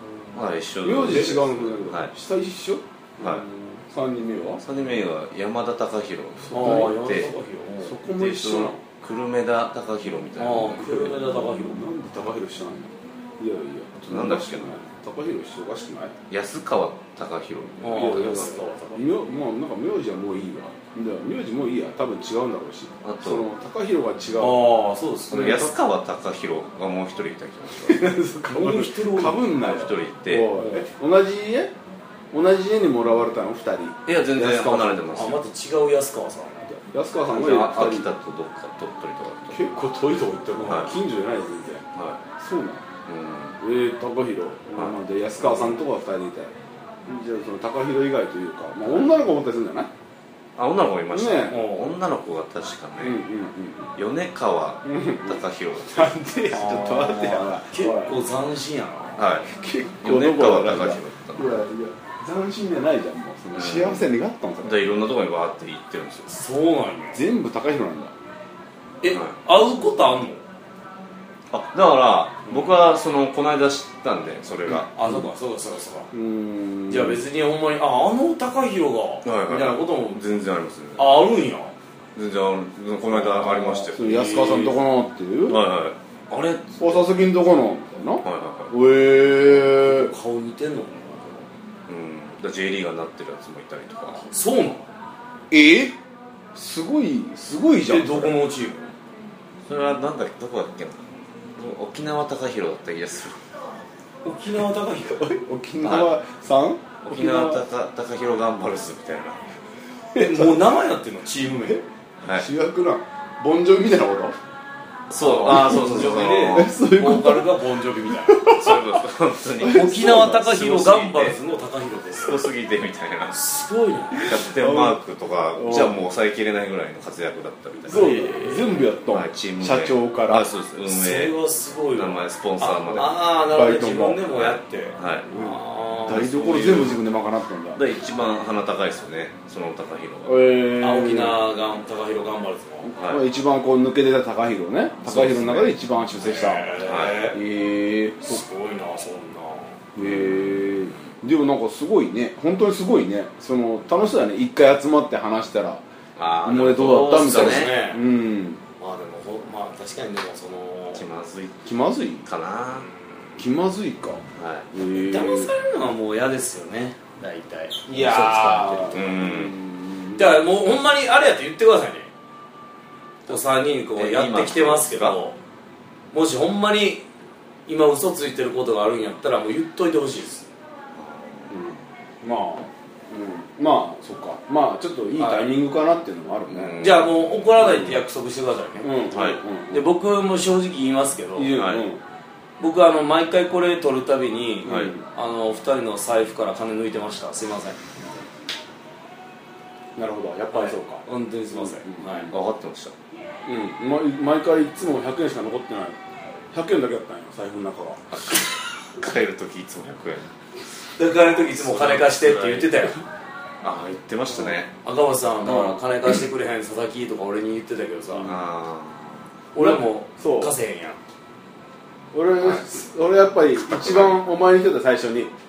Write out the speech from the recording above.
今はい一緒名字違うのかだけど、はい下一緒はい3人目は3人目が山田隆弘あー山田で隆そ弘こもで一緒そなのの久留米田隆弘みたいなああ久留米田隆なんで高弘一緒なのいやいやなんだっけな高弘一緒おかしくない安川隆弘ああいやいや安川隆みょまあなんか名字はもういいわだから名字もういいや多分違うんだろうしあとその高弘が違う弘ああそうでそすのね安川隆弘がもう一人いたりしましたもう一人かぶんなよ一人い ておいえ同じ家同じ家にもらわれたの2人いや全然安川離れてますあよまた違う安川さん安川さんがあ2秋人田とどっか鳥取とかだ結構遠いとこ行ってるな、はい近所じゃない全然とはそうなのいうんえー、高弘、まあ、で安川さんとか二人でいてじゃあその高弘以外というか、まあ、女の子もったりするんじゃないあ女の子がいましたねねえ女の子が確かうんうんね米川隆弘なんでちょっと待ってやな結おい構斬新やなはい結構米どこ川だ隆から弘いだやいったのや斬新じゃないじゃんもうその幸せ願ったんだだかかららいろんなとこにわーって行ってるんですよそうなんや全部高弘なんだはえい会うことあんのあだから僕はそのこの間知ったんでそれがあそうかそうかそうかそうかうーんじゃあ別にほんまにああの高弘はいがはいみたいなことも全然ありますねああるんや全然あるこの間ありましたそよの安川さんとこのっていう、はいはいあれはいお佐々木んとこのみたいなはいはええー、顔似てんのかいうんだから J リーガーになってるやつもいたりとかなそうなのえすごいすごいじゃんえどこのチームそれはなんだっけどこだっけな沖縄高弘だった気がする沖縄高弘沖縄さん沖縄高高弘ガンパルスみたいなもう名前やってんのチーム名はい主役なんボンジョビみたいなことそうああそうそうそうそう女えそういうこボとーカルがボンジョビみたいなそういうこと本当に沖縄高弘弘ガガンンババルルズズの高弘ですすごすぎてみたいなすごいなキャプテンマークとかうんじゃあもう抑えきれないぐらいの活躍だったみたいなそうだ、えー全部やったん、はいチーム名社長からあそうですそ運れ営はすごい名わ前スポンサーまではああなるほどバイ自トも分でもやっていあ台ー所全部自分で賄ったんだだから一番鼻高いですよねその高弘えがーあ沖縄が高弘頑張るぞはいまあ、一番こう抜けてた高弘ねそ高うで弘すねの中で一番出世したへへえーー、そすごいなそんなへえー、でもなんかすごいね本当にすごいねその楽しそうだね一回集まって話したらあお前どうだったみたいなそうですねうんまあでもほまあ確かにでもその気まずい気まずいかな気まずいかはえー騙されるのはもう嫌ですよね大体いやーううんんだからもうほんまにあれやって言ってくださいねこう3人こえうやってきてますけ今どもしほんまに今嘘ついてることがあるんやったらもう言っといてほしいですまあ、うん、まあそっかまあちょっといいタイミングかなっていうのもあるね、うんじゃあもう怒らないって約束してくださいね、うんはいうんで僕も正直言いますけど言うはいうん僕あの毎回これ撮るたびに、はいあの2人の財布から金抜いてましたすいませんなるほどやっぱりそうか本当にすいません、うんはい分かってましたうん、ま、毎回いつも100円しか残ってない100円だけだったんよ財布の中が帰る時いつも100円だからあの時いつも金貸してって言ってたよああ言ってましたね赤松さんだから金貸してくれへん佐々木とか俺に言ってたけどさ、あ俺はもそうう貸せへんやん俺、俺やっぱり一番お前に来てた最初に